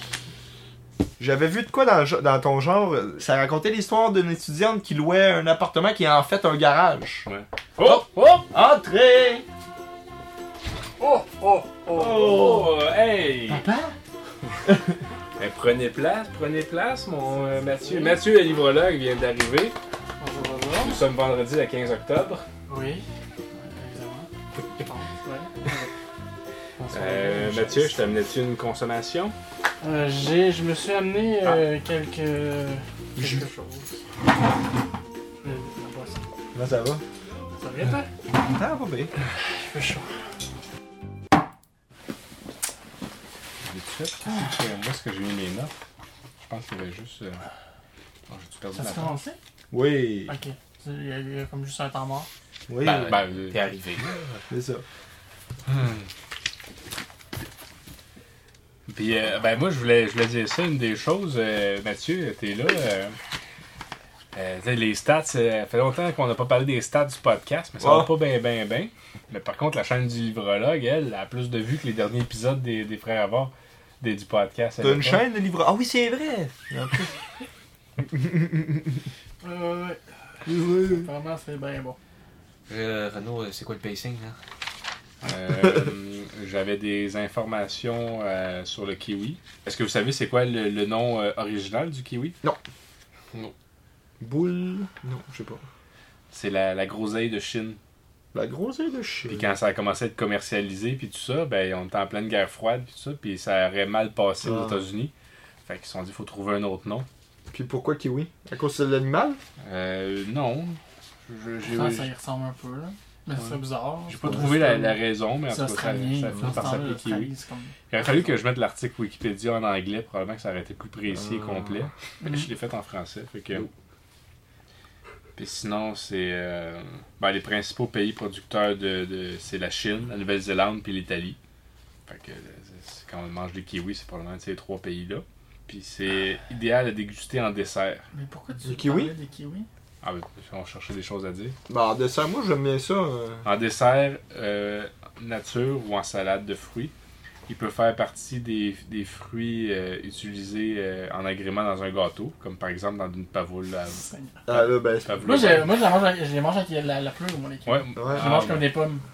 J'avais vu de quoi dans, le ge- dans ton genre, euh, ça racontait l'histoire d'une étudiante qui louait un appartement qui est en fait un garage. Ouais. Oh! Oh! Entrez! Oh! Oh! Oh! Oh! Hey! Papa? Ben, prenez place, prenez place, mon euh, Mathieu. Mathieu, le livrologue, vient d'arriver. Bonjour, bonjour. Nous sommes vendredi le 15 octobre. Oui. Évidemment. Je pense, ouais. Bonsoir, Euh, bonjour. Mathieu, je t'amenais-tu une consommation? Euh, j'ai, je me suis amené euh, quelques. Jus. quelque chose. Euh, la boisson. Comment ça va? Ça va bien, toi? Ah, pas bien. Je fais chaud. J'ai tout fait. Ah. Qu'est-ce que- euh, Moi, ce que j'ai mis mes notes, je pense qu'il y avait juste. euh, oh, j'ai-tu perdu Ça ma s'est page? commencé? Oui. Ok. Bah, Il y, a, il y a comme juste un temps mort. Oui. Ben, Ben, euh, euh, hmm. t'es arrivé. C'est ça. Puis, euh, ben, moi, je voulais, je voulais dire ça, une des choses. euh, Mathieu, t'es là. euh, Euh, tu sais, les stats, euh, ça fait longtemps qu'on n'a pas parlé des stats du podcast, mais ça va Ouais. pas bien, bien, bien. Mais par contre, la chaîne du livrologue, elle, a plus de vues que les derniers épisodes des, des Frères Avoir des, du podcast. T'as une chaîne de livres. Ah oui, c'est vrai! Euh, ouais, Mmh. vraiment, c'est bien bon. Euh, Renaud, euh, c'est quoi le pacing, là? Euh, J'avais des informations euh, sur le kiwi. Est-ce que vous savez c'est quoi le, le nom euh, original du kiwi? Boule. Non, je sais pas. C'est la, la groseille de Chine. La groseille de chien. Puis quand ça a commencé à être commercialisé, puis tout ça, ben on était en pleine guerre froide, puis tout ça, puis ça aurait mal passé aux Ah. États-Unis. Fait qu'ils se sont dit, faut trouver un autre nom. Puis pourquoi kiwi? À cause de l'animal? Euh, non. Je- J'ai Ah, Ça, ça y ressemble un peu, là. Mais c'est bizarre. j'ai pas trouvé la, la raison, mais en C'est tout cas, ça, ça australien. finit par s'appeler kiwi. C'est comme... Il aurait fallu que je mette l'article Wikipédia en anglais, probablement que ça aurait été plus précis et Ah. complet. Fait que Mm. Je l'ai fait en français. Fait que... Puis sinon, c'est. euh, ben, les principaux pays producteurs de. de- c'est la Chine, la Nouvelle-Zélande, puis l'Italie. Fait que euh, c'est- quand on mange des kiwis, c'est probablement de ces trois pays-là. Puis c'est idéal à déguster en dessert. Mais pourquoi tu Du kiwi? parlais des kiwis? Ah, ben, on cherchait des choses à dire. Bah, de ça, moi, j'aime bien ça. euh. En dessert, euh, nature ou en salade de fruits. Il peut faire partie des, des fruits euh, utilisés euh, en agrément dans un gâteau, comme par exemple dans une pavoule. la- Seigneur. Ah là, ben, c'est- pavoule Moi, au j'ai- beurre. moi, je la mange avec- je les mange avec la, la plume, moi, les kiwis. Ouais, Ouais. Je ah, les mange ben, comme des pommes.